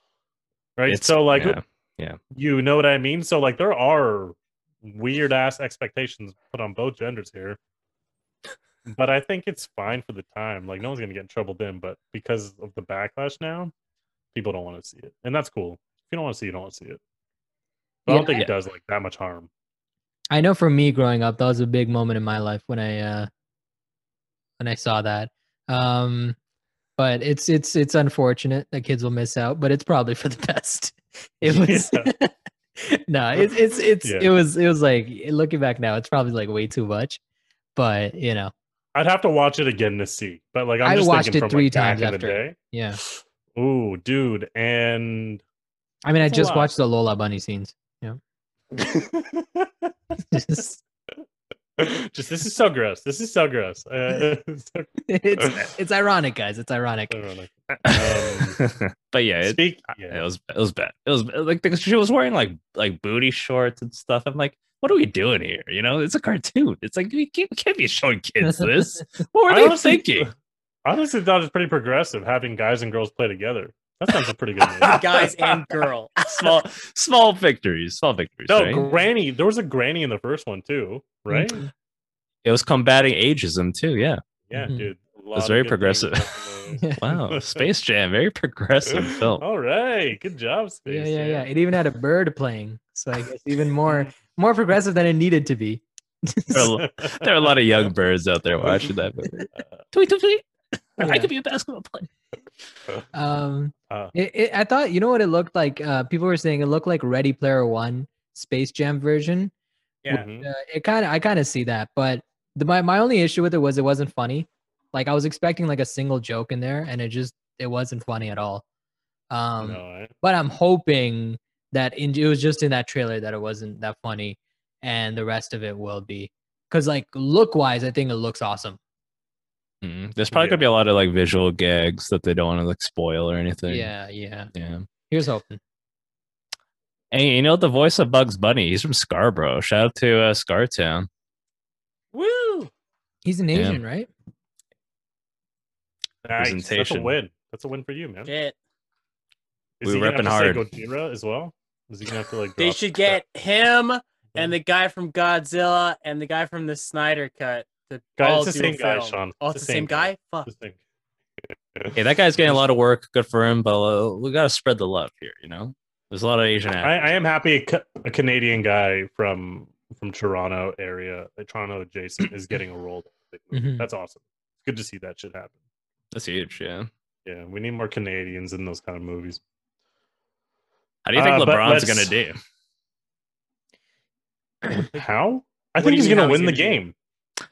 right It's- so like yeah. you know what i mean so like there are weird ass expectations put on both genders here but i think it's fine for the time like no one's gonna get in trouble then but because of the backlash now people don't want to see it and that's cool if you don't want to see it you don't want to see it but i Yeah. don't think it does like that much harm I know for me growing up, that was a big moment in my life when I uh when I saw that. Um but it's it's it's unfortunate that kids will miss out, but it's probably for the best. It was no, it's it's it's Yeah. it was it was like looking back now, it's probably like way too much. But you know, i'd have to watch it again to see but like i'm I just watched thinking it from, three like, back times in the after. day yeah. Ooh, dude, and I mean, I It's a just lot. watched the Lola Bunny scenes. Just- just this is so gross. This is so gross. Uh, so it's it's ironic, guys. It's ironic. ironic. um, but yeah, it, Speak. it was it was bad. It was like because she was wearing like like booty shorts and stuff. I'm like, what are we doing here? You know, it's a cartoon. It's like we can't, we can't be showing kids this. What I were they honestly- thinking? I honestly thought it was pretty progressive having guys and girls play together. That sounds a pretty good movie. Guys and girl. small small victories, small victories. No, right? Granny. There was a Granny in the first one too, right? Mm-hmm. it was combating ageism too. Yeah. Yeah, Mhm. dude. a lot It's of very good progressive. things happened Wow. Space Jam, very progressive there. film. All right, good job, Yeah, Space. yeah, yeah. Jam. It even had a bird playing, so I guess even more more progressive than it needed to be. There, are, a- there are a lot of young birds out there watching that movie. Tweet, tweet, tweet. I Yeah. could be a basketball player. Um, Uh. it, it, I thought you know what it looked like. Uh, people were saying it looked like Ready Player One Space Jam version. Yeah. Mhm. Uh, it kind of I kind of see that, but the, my my only issue with it was it wasn't funny. Like I was expecting like a single joke in there, and it just it wasn't funny at all. Um, No, I- but I'm hoping that in, it was just in that trailer that it wasn't that funny, and the rest of it will be. Cause like look wise, I think it looks awesome. Mhm. There's probably gonna be a lot of like visual gags that they don't want to like spoil or anything. Yeah, yeah. Yeah. Here's hoping. And you know the voice of Bugs Bunny, he's from Scarborough. Shout out to uh, Scartown. Woo! He's an Yeah. Asian, right? Nice, That's a Presentation. win. That's a win for you, man. Shit. Is We he gonna reppin' have to hard. say Gojira as well? Is he gonna have to like? They drop- should get him Mm-hmm. and the guy from Godzilla and the guy from the Snyder Cut. To Guy- all it's the do a same guy, film. Sean. Oh, it's the, same, guy. Fuck. This thing. Hey, that guy's getting a lot of work. Good for him, but uh, we gotta spread the love here, you know? There's a lot of Asian actors. I, I am happy a, Ca- a Canadian guy from from Toronto area, uh, Toronto adjacent, is getting a role. in a big Mm-hmm. movie. Mhm. That's awesome. It's good to see that shit happen. That's huge, yeah. Yeah, we need more Canadians in those kind of movies. How do you think Uh, but LeBron's gonna let's- do? How? I What do think you he's mean gonna how he's win the gonna do? game.